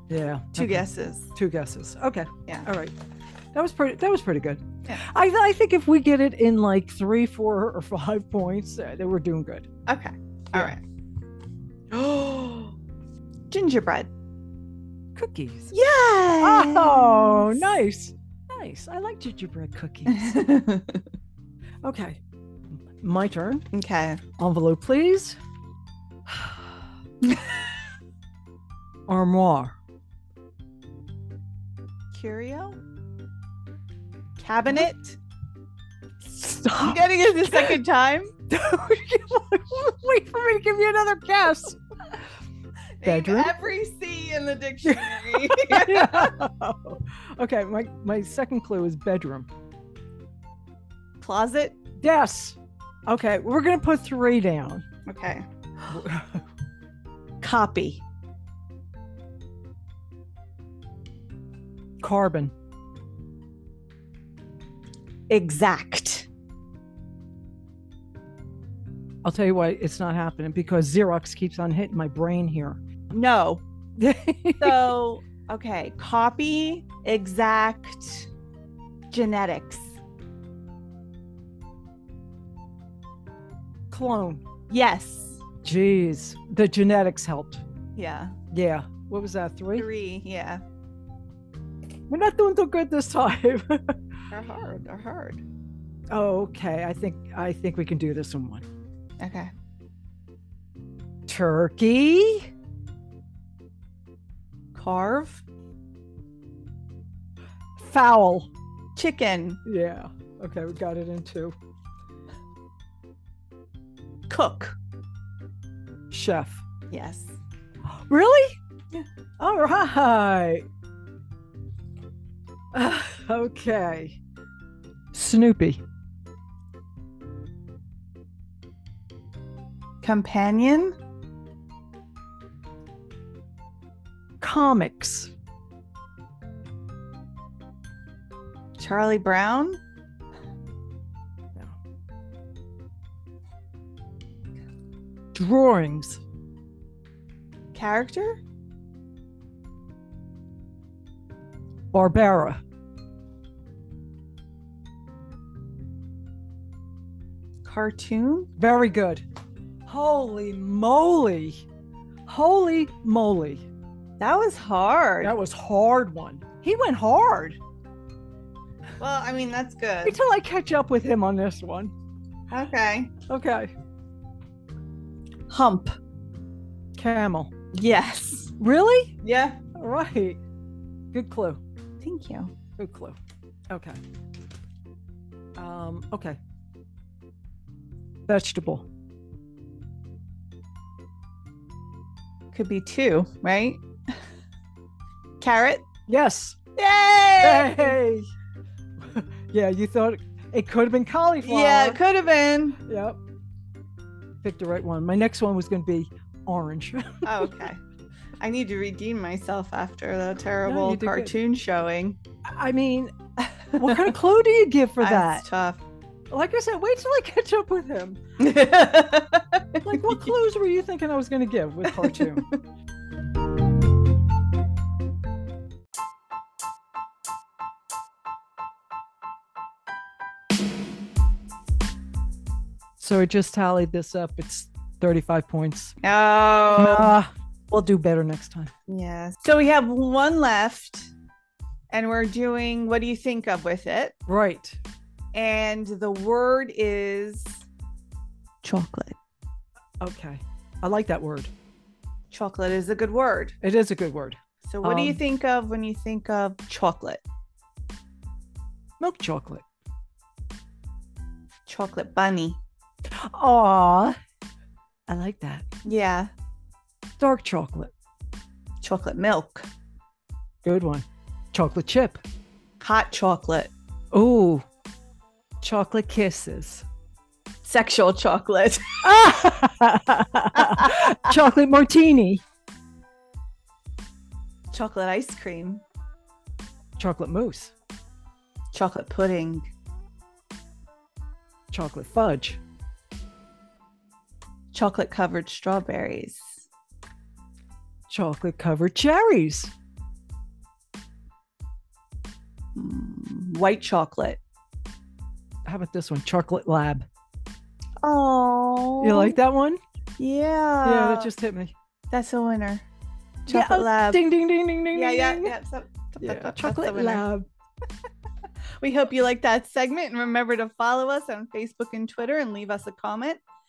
Yeah. Two okay. guesses. Two guesses. Okay. Yeah. All right. That was pretty. That was pretty good. Yeah. I, I think if we get it in like three, four, or five points, uh, then we're doing good. Okay. All Yeah. right. Gingerbread. Cookies. Yes. Oh, nice, nice. I like gingerbread cookies. okay, my turn. okay. Envelope, please. Armoire. Curio. Cabinet. I'm Stop. getting it the second time. Wait for me to give you another guess. Bedroom? Name every C in the dictionary. okay, my, my second clue is bedroom. Closet. Yes. Okay, we're gonna put three down. Okay. Copy. Carbon. Exact. I'll tell you why it's not happening because Xerox keeps on hitting my brain here. No. So, okay. Copy. Exact. Genetics. Clone. Yes. Jeez, the genetics helped. Yeah. Yeah. What was that? Three. Three. Yeah. We're not doing so good this time. Oh, They're hard. They're hard. okay, I think I think we can do this in one. Okay. Turkey. Carve. Fowl. Chicken. Yeah. Okay, we got it in two. Cook. Chef. Yes. Really? Yeah. All right. okay. Snoopy. Companion. Comics. Charlie Brown. Drawings. Character. Barbara. Cartoon. Very good. Holy moly. Holy moly. That was hard. That was hard one. He went hard. Well, I mean, that's Wait good. till I catch up with him on this one. Okay. Okay. Hump. Camel. Yes. Really? Yeah. All right. Good clue. Thank you. Good clue. Okay. Um, okay. Vegetable. Could be two, right? Carrot. Yes. Yay! Hey. yeah, you thought it could have been cauliflower. Yeah, it could have been. Yep. Picked the right one. My next one was going to be orange. Oh, okay. I need to redeem myself after the terrible did good. cartoon showing. I mean, what kind of clue do you give for that? That's tough. Like I said, wait till I catch up with him. Like, what clues were you thinking I was going to give with cartoon? so I just tallied this up. It's 35 points. no. Ah, we'll do better next time. Yes. So we have one left, and we're doing what do you think of with it? Right. And the word is chocolate. Okay. I like that word. Chocolate is a good word. It is a good word. So what do you Um, think of when you think of chocolate? Milk chocolate. Chocolate bunny. Aw. I like that. Yeah. Dark chocolate. Chocolate milk. Good one. Chocolate chip. Hot chocolate. Oh, chocolate kisses. Sexual chocolate. chocolate martini. chocolate ice cream. Chocolate mousse. Chocolate pudding. Chocolate fudge. Chocolate covered strawberries. Chocolate covered cherries. Mm, White chocolate. How about this one? Chocolate Lab. Oh. You like that one? Yeah. yeah, that just hit me. That's a winner. Chocolate oh, lab. Ding ding ding ding ding. Yeah, ding, yeah, ding. yeah. so- so- so- Yeah, so- that's the Chocolate winner. Lab. We hope you liked that segment and remember to follow us on Facebook and Twitter and leave us a comment.